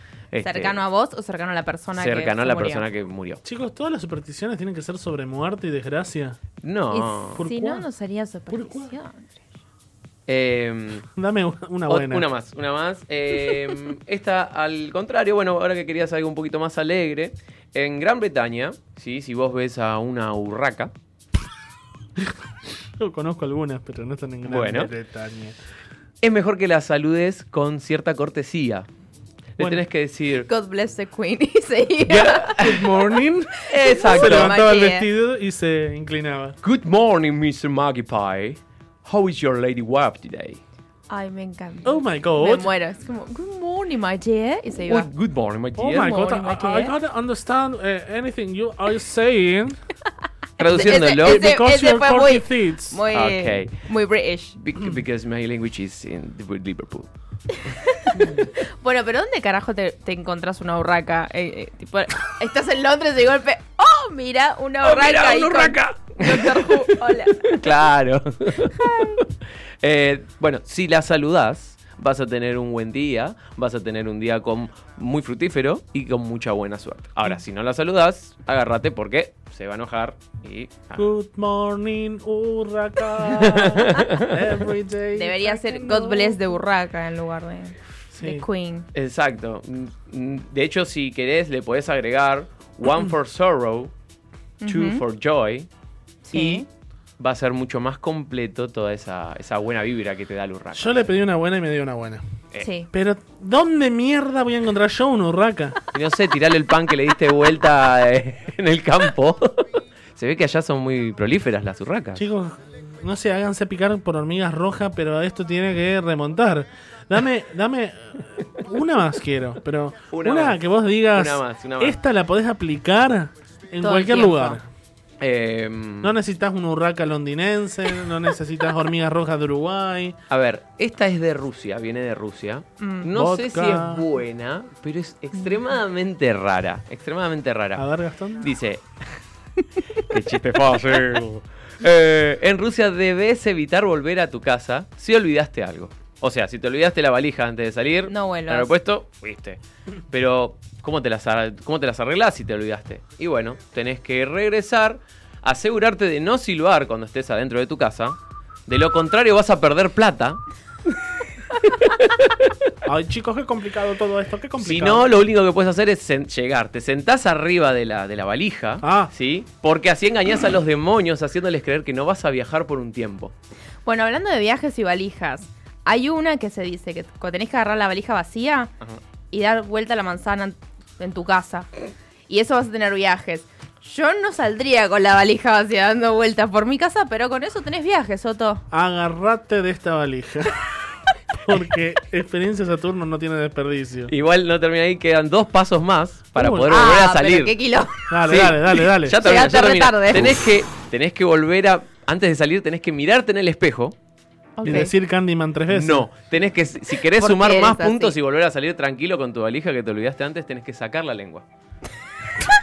Este, ¿Cercano a vos o cercano a la persona que cercano a la murió? persona que murió. Chicos, ¿todas las supersticiones tienen que ser sobre muerte y desgracia? No. Y ¿Por si no, no sería superstición. Eh, Dame una buena. Una más, una más. Eh, esta, al contrario, bueno, ahora que querías algo un poquito más alegre. En Gran Bretaña, ¿sí? si vos ves a una urraca, Yo conozco algunas, pero no están en Gran Bueno. Bretaña. Es mejor que la saludes con cierta cortesía. Le Bueno. tenés que decir, God bless the Queen. Y se iba. Good morning. Exacto. Se levantaba el vestido y se inclinaba. Good morning, Mr. Maggie Pie. How is your lady wife today? Ay, me encanta. Oh my god. Me muero. Es como, good morning, my dear. Y se iba. Good, good morning, my Oh dear. my god, morning, my I, I can't understand uh, anything you are saying. Traduciéndolo. Ese- ese- Because ese fue muy, thieves. muy, British. Bec- Because my language is in Liverpool. Bueno, pero ¿dónde carajo te, te encontrás una urraca? Eh, eh, tipo, estás en Londres y de golpe, ¡oh, mira, una ¡Oh, urraca! mira, ahí una con urraca! Doctor Who, hola. Claro. Eh, bueno, si la saludás, vas a tener un buen día, vas a tener un día con muy fructífero y con mucha buena suerte. Ahora, si no la saludás, agárrate porque se va a enojar y... ah. Good morning, Urraca. Every day. Debería ser God bless de urraca en lugar de, Sí. de Queen. Exacto. De hecho, si querés, le podés agregar one for sorrow, two for joy Sí. y va a ser mucho más completo toda esa, esa buena vibra que te da el urraca. Yo le pedí una buena y me dio una buena. Eh. Sí. Pero, ¿dónde mierda voy a encontrar yo una urraca? Y no sé, tirarle el pan que le diste vuelta eh, en el campo. Se ve que allá son muy prolíferas las urracas. Chicos, no se háganse picar por hormigas rojas, pero esto tiene que remontar. Dame, dame, una más quiero, pero Una una, más. que vos digas, Una más, una más. esta la podés aplicar en Todo cualquier lugar. Eh, No necesitas una urraca londinense, no necesitas hormigas rojas de Uruguay. a ver, esta es de Rusia, viene de Rusia. Mm. No sé si es buena, pero es extremadamente rara. Extremadamente rara. A ver, Gastón. Dice. Qué chiste fácil. Eh, en Rusia debes evitar volver a tu casa si olvidaste algo. O sea, si te olvidaste la valija antes de salir, No vuelvas. al aeropuerto, fuiste. Pero, ¿cómo te, las, ¿cómo te las arreglás si te olvidaste? Y bueno, tenés que regresar, asegurarte de no silbar cuando estés adentro de tu casa. De lo contrario, vas a perder plata. Ay, chicos, qué complicado todo esto, qué Si complicado. no, lo único que puedes hacer es llegar. Te sentás arriba de la, de la valija, Ah. ¿sí? Porque así engañás a los demonios haciéndoles creer que no vas a viajar por un tiempo. Bueno, hablando de viajes y valijas, hay una que se dice que tenés que agarrar la valija vacía Ajá. y dar vuelta a la manzana en, tu casa. Y eso vas a tener viajes. Yo no saldría con la valija vacía dando vueltas por mi casa, pero con eso tenés viajes, Soto. Agarrate de esta valija. Porque experiencia Saturno no tiene desperdicio. Igual no termina ahí, quedan dos pasos más para Uy. poder volver Ah, a salir. pero qué kilo. Dale, Sí. dale, dale, dale. Ya termina, ya termina. tarde. Tenés que, tenés que volver a. Antes de salir, tenés que mirarte en el espejo. Ok. Y decir Candyman tres veces. No, tenés que, si querés ¿Por qué sumar eres más así? puntos y volver a salir tranquilo con tu valija que te olvidaste antes, tenés que sacar la lengua.